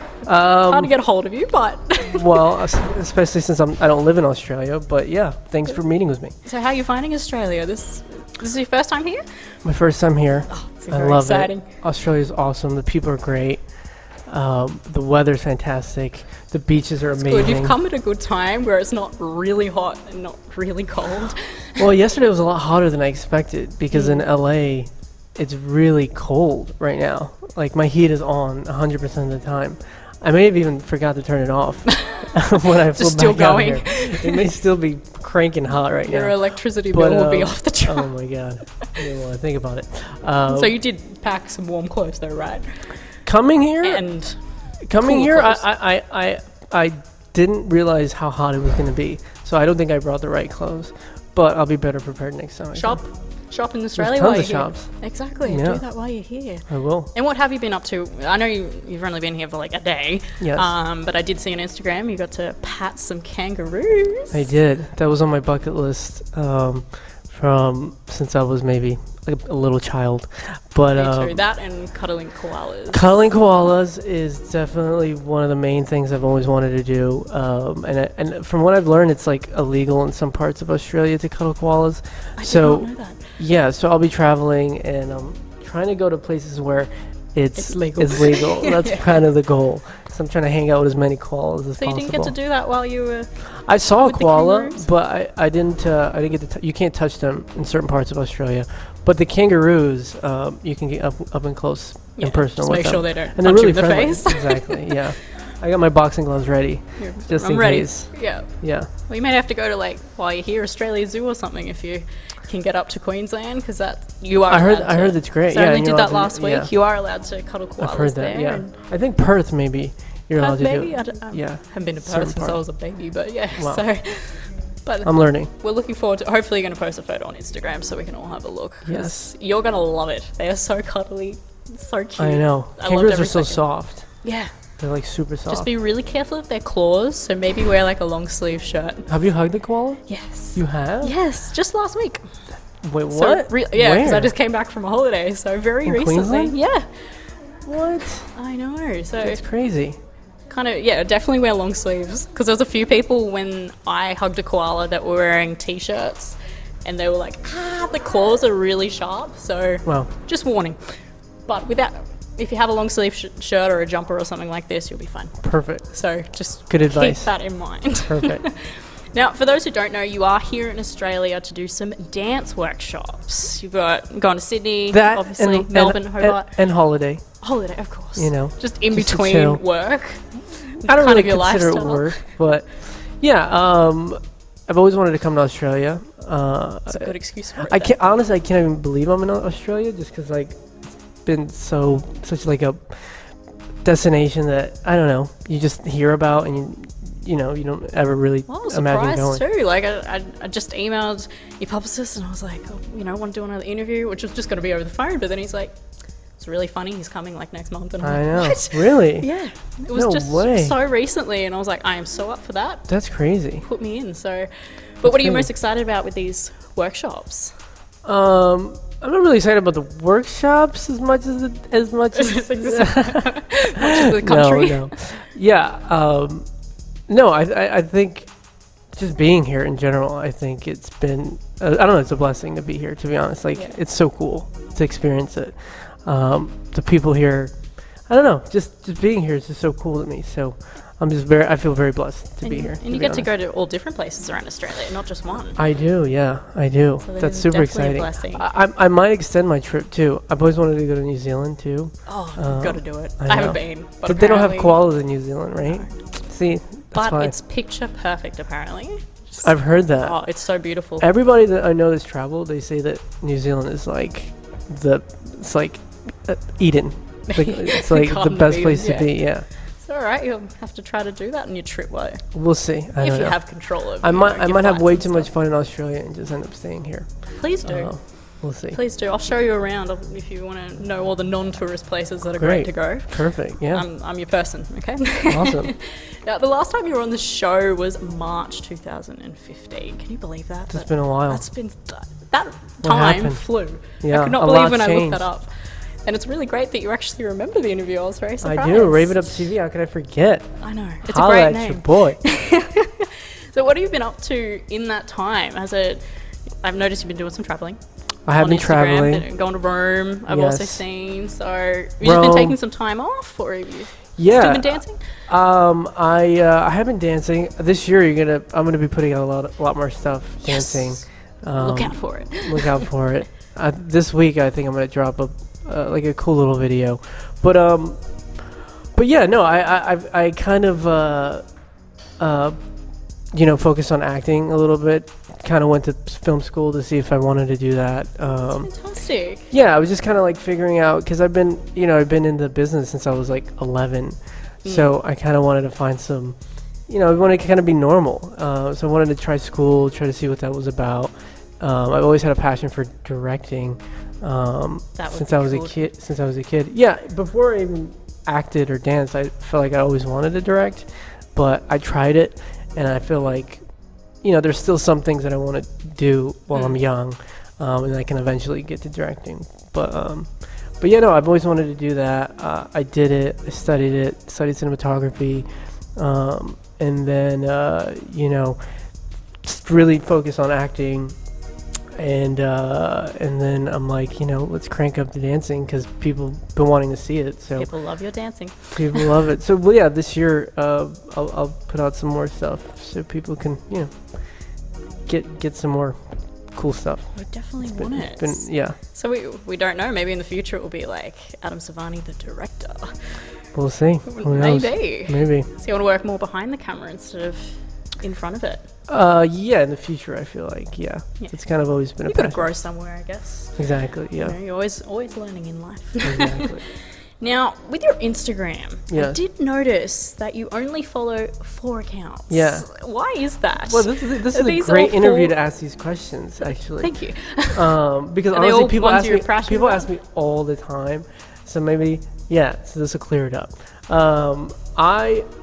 Hard to Um, get a hold of you, but well, especially since I'm, I don't live in Australia, but yeah, thanks for meeting with me. so how are you finding Australia? This this is your first time here? My first time here. It's I love exciting. it. Australia's awesome. The people are great. Um, the weather's fantastic. The beaches are amazing. Good. You've come at a good time where it's not really hot and not really cold. well, yesterday was a lot hotter than I expected because in LA, it's really cold right now. Like my heat is on 100% of the time. I may have even forgot to turn it off when I flew still back out here. It may still be cranking hot right Your now. electricity But, bill will be um, off the chart. Oh my god! Yeah, well, think about it. Uh, so you did pack some warm clothes though, right? Coming here, And coming cool here, I. I, I, I, didn't realize how hot it was going to be, so I don't think I brought the right clothes. But I'll be better prepared next time. Shop, shop in Australia tons while you're shops. here. Exactly. Yeah. Do that while you're here. I will. And what have you been up to? I know you, you've only been here for like a day. Yes. Um, but I did see on Instagram you got to pat some kangaroos. I did. That was on my bucket list um, from since I was maybe like a little child. But um. That and cuddling koalas. Cuddling koalas is definitely one of the main things I've always wanted to do. Um, and, I- and from what I've learned, it's like illegal in some parts of Australia to cuddle koalas. I so did not know that. yeah, so I'll be traveling and I'm trying to go to places where it's, It's legal. It's legal. That's kind of the goal. So I'm trying to hang out with as many koalas as possible. So you didn't get to do that while you were. I saw a koala, but I, I didn't uh, I didn't get to. T- you can't touch them in certain parts of Australia, but the kangaroos um, you can get up up and close Yeah, and personal Just with make them. sure they don't and they're really you in the friendly. face. exactly. Yeah, I got my boxing gloves ready, Yeah, just I'm in ready. case. Yeah. Yeah. Well, you might have to go to like while you're here, Australia Zoo or something if you can get up to Queensland because that you are. I heard. allowed I heard it's great. So yeah, I only did that last to- week. Yeah, You are allowed to cuddle koalas I've heard there. that. Yeah, I think Perth maybe you're allowed Perth, to maybe? do. I. I um, Yeah, haven't been to Perth since I was a baby, but yeah. Wow. So, but I'm learning. we're looking forward to. Hopefully, you're going to post a photo on Instagram so we can all have a look. Yes. You're going to love it. They are so cuddly, so cute. I know. I Kangaroos are so second. soft. Yeah. They're like super soft. Just be really careful of their claws. So maybe wear like a long sleeve shirt. have you hugged a koala? Yes. You have? Yes, just last week. Wait, So what? re- yeah, because I just came back from a holiday, so very In recently. Queensland? Yeah, What? I know. So That's crazy. kind of yeah, definitely wear long sleeves because there was a few people when I hugged a koala that were wearing t-shirts, and they were like, ah, the claws are really sharp. So Wow. just warning. But without, if you have a long sleeve sh- shirt or a jumper or something like this, you'll be fine. Perfect. So just Good advice. keep that in mind. Perfect. Now, for those who don't know, you are here in Australia to do some dance workshops. You've got gone to Sydney, that obviously and, Melbourne, and, Hobart, and, and holiday. holiday, of course. you know, just in just between work. I don't really consider it lifestyle. work, but yeah, um, I've always wanted to come to Australia. Uh, It's a good excuse for it. I can't honestly, I can't even believe I'm in Australia just because like been so such like a destination that I don't know. You just hear about and you you know you don't ever really Well, I was imagine surprised going. too. Like, I, I, I just emailed your publicist and I was like, oh, you know, I want to do another interview, which was just going to be over the phone. But then he's like, it's really funny. He's coming like next month. And I'm I like, know, What? really. Yeah, it was No just way. so recently, and I was like, I am so up for that. That's crazy. Put me in. So, but what are you crazy. most excited about with these workshops? Um, I'm not really excited about the workshops as much as the, as much as the country. No, no. Yeah. Um, no, I, I, I think just being here in general, I think it's been, uh, I don't know, it's a blessing to be here, to be honest. Like, Yeah. it's so cool to experience it. Um, the people here, I don't know, just, just being here is just so cool to me. So I'm just very, I feel very blessed to and, be here. and you get to go to all different places around Australia, not just one. I do, yeah, I do. So that That's super exciting. blessing. I, I, I might extend my trip too. I've always wanted to go to New Zealand too. Oh, Um, got to do it. I I, haven't been, but, But, they don't have koalas in New Zealand, right? See, that's But why. it's picture perfect, apparently. Just- I've heard that. oh, it's so beautiful. Everybody that I know that's traveled, they say that New Zealand is like the, it's like uh, Eden. Like, it's like the best place yeah. to be. Yeah, It's all right. You'll have to try to do that on your trip, though, we'll see. I if you know. have control of. I might, I might have way too much fun in Australia and just end up staying here. Please do. Uh, We'll see. Please do. I'll show you around if you want to know all the non-tourist places that are Great. great, to go. Perfect. Yeah. I'm, I'm your person, okay? awesome. now, the last time you were on the show was March 2015. Can you believe that? It's been a while. That's been that time flew. Yeah, I could not believe when I looked that up. And it's really great that you actually remember the interview. I was very surprised. I do. Rave It Up TV. How could I forget? I know. It's Holla a at great your name. boy. So, what have you been up to in that time? Has it? I've noticed you've been doing some traveling. I have been Instagram, traveling. going to Rome. I've also seen. So, you've just been taking some time off, or have you Yeah. still been dancing? Um, I uh, I have been dancing this year. You're gonna I'm gonna be putting out a lot a lot more stuff dancing. Um, Look out for it. look out for it. Uh, this week I think I'm gonna drop a uh, like a cool little video, but um, but yeah, no, I I I've- I kind of uh, uh, you know focused on acting a little bit. Kind of went to film school to see if I wanted to do that. Um, Fantastic. yeah, I was just kind of like figuring out because I've been, you know, I've been in the business since I was like 11, so I kind of wanted to find some, you know, I wanted to kind of be normal. Uh, so I wanted to try school, try to see what that was about. Um, I've always had a passion for directing um, since I was cool. a kid. Since I was a kid, yeah. Before I even acted or danced, I felt like I always wanted to direct, but I tried it, and I feel like, you know, there's still some things that I want to do while I'm Mm. young, um, and I can eventually get to directing. But um, but yeah, no, I've always wanted to do that. Uh, I did it. I studied it. Studied cinematography, um, and then uh, you know, just really focus on acting. And uh, and then I'm like, you know, let's crank up the dancing because people been wanting to see it. So People love your dancing. people love it. So well, yeah, this year uh, I'll, I'll put out some more stuff so people can you know get get some more cool stuff. I definitely It's been- want it. been- yeah, So we, we don't know. Maybe in the future it will be like Adam Sevani, the director. we'll see. Who knows? Maybe. Maybe. So you want to work more behind the camera instead of in front of it. Uh, yeah, in the future, I feel like yeah, Yeah. it's kind of always been a You've got to grow somewhere, I guess. Exactly. You Yeah. know, you're always always learning in life. exactly. now, with your Instagram, I did notice that you only follow four accounts. Yeah. Why is that? Well, this is this is a great interview to ask these questions. Actually, Thank you. um, because Are honestly, people ask me people about? ask me all the time. So maybe yeah. So this will clear it up. Um, I